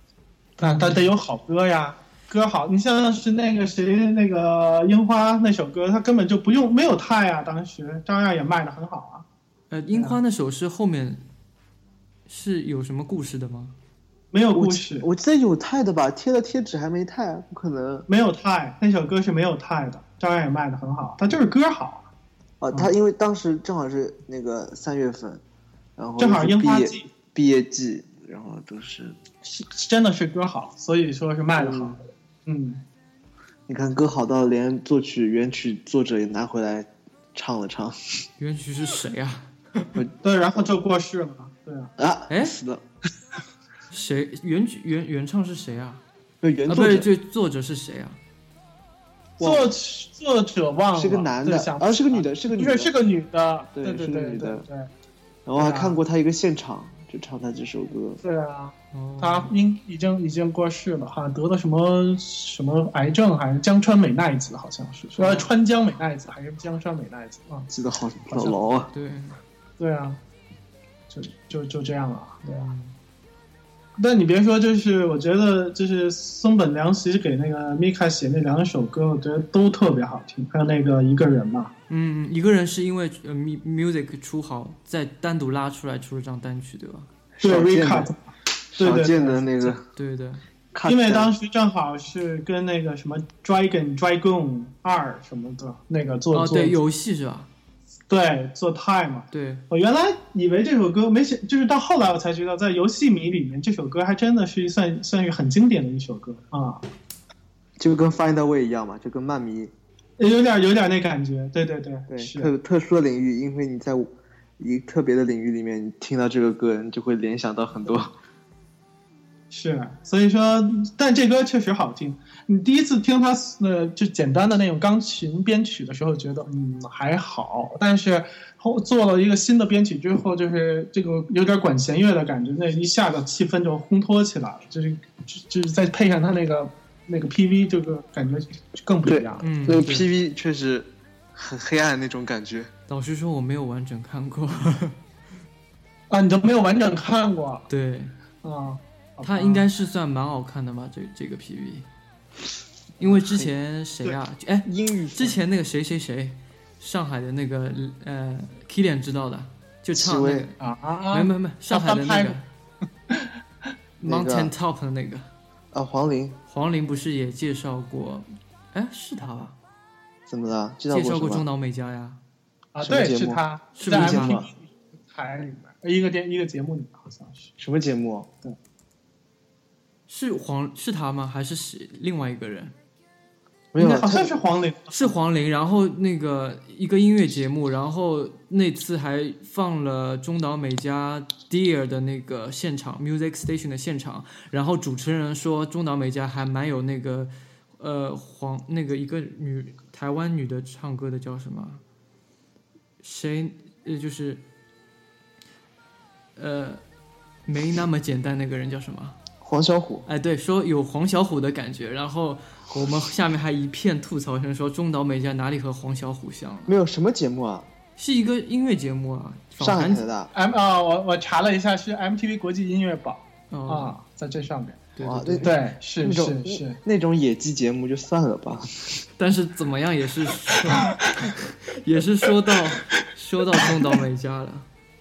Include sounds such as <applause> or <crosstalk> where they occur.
那他得有好歌呀，歌好。你像是那个谁，那个樱花那首歌，他根本就不用没有太呀，当时照样也卖的很好啊。呃，樱花那首是后面是有什么故事的吗？没有我故记事，我记得有泰的吧，贴了贴纸还没泰，不可能没有太那首歌是没有太的，照样也卖的很好。他就是歌好，啊。他嗯因为当时正好是那个三月份，然后正好是樱花毕业季毕业季，然后都是是真的是歌好，所以说是卖的好嗯。嗯，你看歌好到连作曲原曲作者也拿回来唱了唱原曲是谁啊？对，然后就过世了嘛。对啊，啊，哎死了，谁原曲原原唱是谁啊？那原啊，不作是，者这作者是谁啊？忘了作曲作者忘了是个男对的，想啊是个女的，是个不女是的，是个女的，对对对是个对女的对对。啊然后还看过他一个现场，就唱他这首歌。对啊，哦他应已经已经过世了哈，得了什么什么癌症，还是江川美奈子，好像是说川江美奈子还是江川美奈子啊？记得好好老像牢啊，对，对啊，就就就这样了，对啊。嗯但你别说，就是我觉得，就是松本良其实给那个 Mika 写那两首歌，我觉得都特别好听。还有那个一个人嘛，嗯，一个人是因为呃，mu-，music 出好，再单独拉出来出了张单曲，对吧？对少见 Recut，的对少对见的那个 cut 对的，的，因为当时正好是跟那个什么 Dragon Dragon 二什么的那个做、哦，做对，游戏是吧？对做 Time 嘛。对，我哦原来以为这首歌没想，就是到后来我才知道，在游戏迷里面，这首歌还真的是算算是很经典的一首歌啊，就跟 Find a Way 一样嘛，就跟漫迷有点有点那感觉。对对对，对是。特特殊的领域，因为你在一个特别的领域里面，你听到这个歌，你就会联想到很多。嗯是，所以说，但这歌确实好听。你第一次听它，呃，就简单的那种钢琴编曲的时候，觉得嗯还好，但是后做了一个新的编曲之后，就是这个有点管弦乐的感觉，那一下子气氛就烘托起来了，就是就就是再配上它那个那个 PV，这个感觉就更不一样了。嗯， <laughs> 那个对 PV 确实很黑暗那种感觉，老实说我没有完整看过， <laughs> 啊，你都没有完整看过啊对，？好吧它应该是算蛮好看的吧？这这个 PV，因为之前谁啊？哎，英语之前那个谁谁谁，上海的那个呃 Kilian 知道的，就唱那戚个薇，啊，没没没，上海的那个哪个 <laughs> Mountain Top 的那个啊，黄龄黄龄不是也介绍过？哎，是他吧？怎么了？介绍介绍过过什中么？岛美嘉呀。啊，什么对，节是目他，是在不是讲 MTV 了台里面一个电一个节目里面好像是。什么节啊目？嗯是黄是他吗？还是是另外一个人？没有应该啊，好像他是黄龄。是黄龄，然后那个一个音乐节目，然后那次还放了中岛美嘉 Dear 的那个现场 Music Station 的现场，然后主持人说中岛美嘉还蛮有那个呃黄那个一个女台湾女的唱歌的叫什么？谁？呃，就是呃没那么简单那个人叫什么？黄小琥，哎，对，说有黄小琥的感觉，然后我们下面还一片吐槽声，说中岛美嘉哪里和黄小琥像了？没有什么节目啊？是一个音乐节目啊，访上海谈台的啊。 M 啊，我我查了一下，是 MTV 国际音乐榜哦，啊，在这上面。对哇对对，对，是那种是是，那种野鸡节目就算了吧，但是怎么样也是说， <laughs> 也是说到说到中岛美嘉 <laughs> 了，